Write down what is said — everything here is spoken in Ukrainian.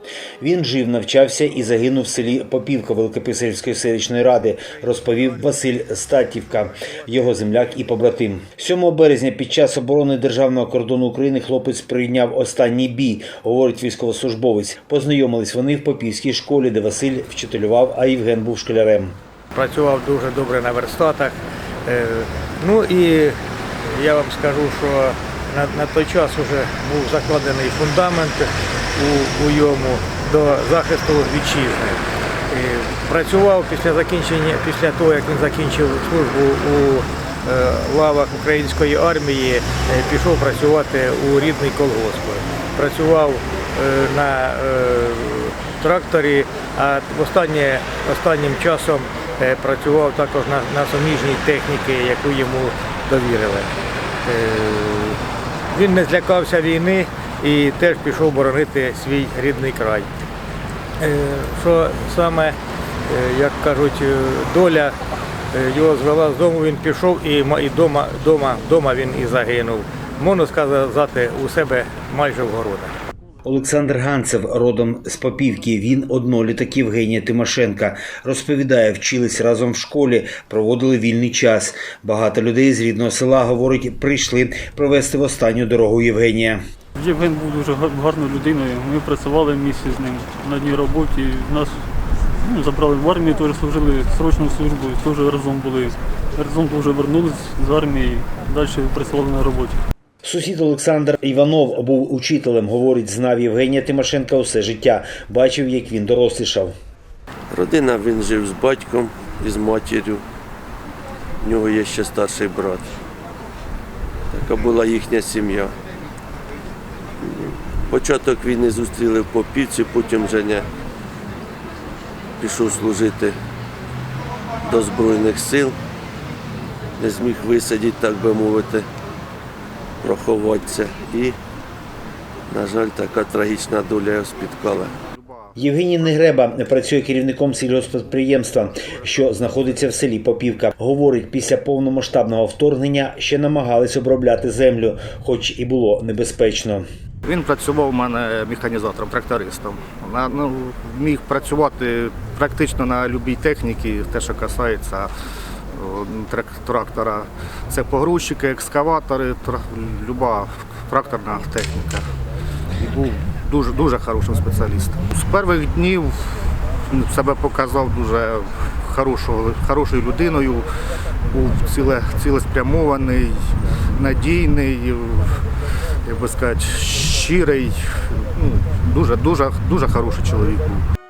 Він жив, навчався і загинув в селі Попівка Великописарівської селищної ради, розповів Василь Статівка, його земляк і побратим. 7 березня під час оборони державного кордону України хлопець прийняв останній бій, говорить військовослужбовець. Познайомились вони в Попівській школі, де Василь вчителював, а Євген був школярем. Працював дуже добре на верстатах. Е, Ну і я вам скажу, що на, на той час вже був закладений фундамент у, у йому до захисту вітчизни. І Працював після закінчення, після того, як він закінчив службу у е, лавах української армії, е, пішов працювати у рідний колгосп. Працював на тракторі, а останнє, останнім часом працював також на, на суміжній техніці, яку йому довірили. Е, Він не злякався війни і теж пішов боронити свій рідний край. Е, Що саме, е, як кажуть, е, доля е, його звела з дому, він пішов і, ма- і дома, дома, дома він і загинув. Можна сказати, у себе майже в городах. Олександр Ганцев, родом з Попівки. Він одноліток Євгенія Тимошенка. Розповідає, вчились разом в школі, проводили вільний час. Багато людей з рідного села, говорить, прийшли провести в останню дорогу Євгенія. Євген був дуже гарною людиною. Ми працювали місяць з ним на одній роботі. Нас ну, забрали в армію, теж служили срочну службу, теж разом були. Разом теж вернулись з армії, далі працювали на роботі. Сусід Олександр Іванов був учителем, говорить, знав Євгенія Тимошенка усе життя. Бачив, як він дорослішав. Родина він жив з батьком і з матір'ю. У нього є ще старший брат. Така була їхня сім'я. Початок війни зустріли в Попівці, потім Женя пішов служити до Збройних сил, не зміг висадити, так би мовити, проховатися. І, на жаль, така трагічна доля його спіткала. Євгеній Негреба працює керівником сільгоспідприємства, що знаходиться в селі Попівка. Говорить, після повномасштабного вторгнення ще намагались обробляти землю, хоч і було небезпечно. Він працював у мене механізатором, трактористом. На- Ну, міг працювати практично на будь-якій техніці, те, що касається трактора. Це погрузчики, екскаватори, люба тракторна техніка. І був дуже, дуже хорошим спеціалістом. З перших днів себе показав дуже хорошою, хорошою людиною, був ціле, цілеспрямований, надійний, як би сказати, щирий, ну, дуже, дуже, дуже хороший чоловік був.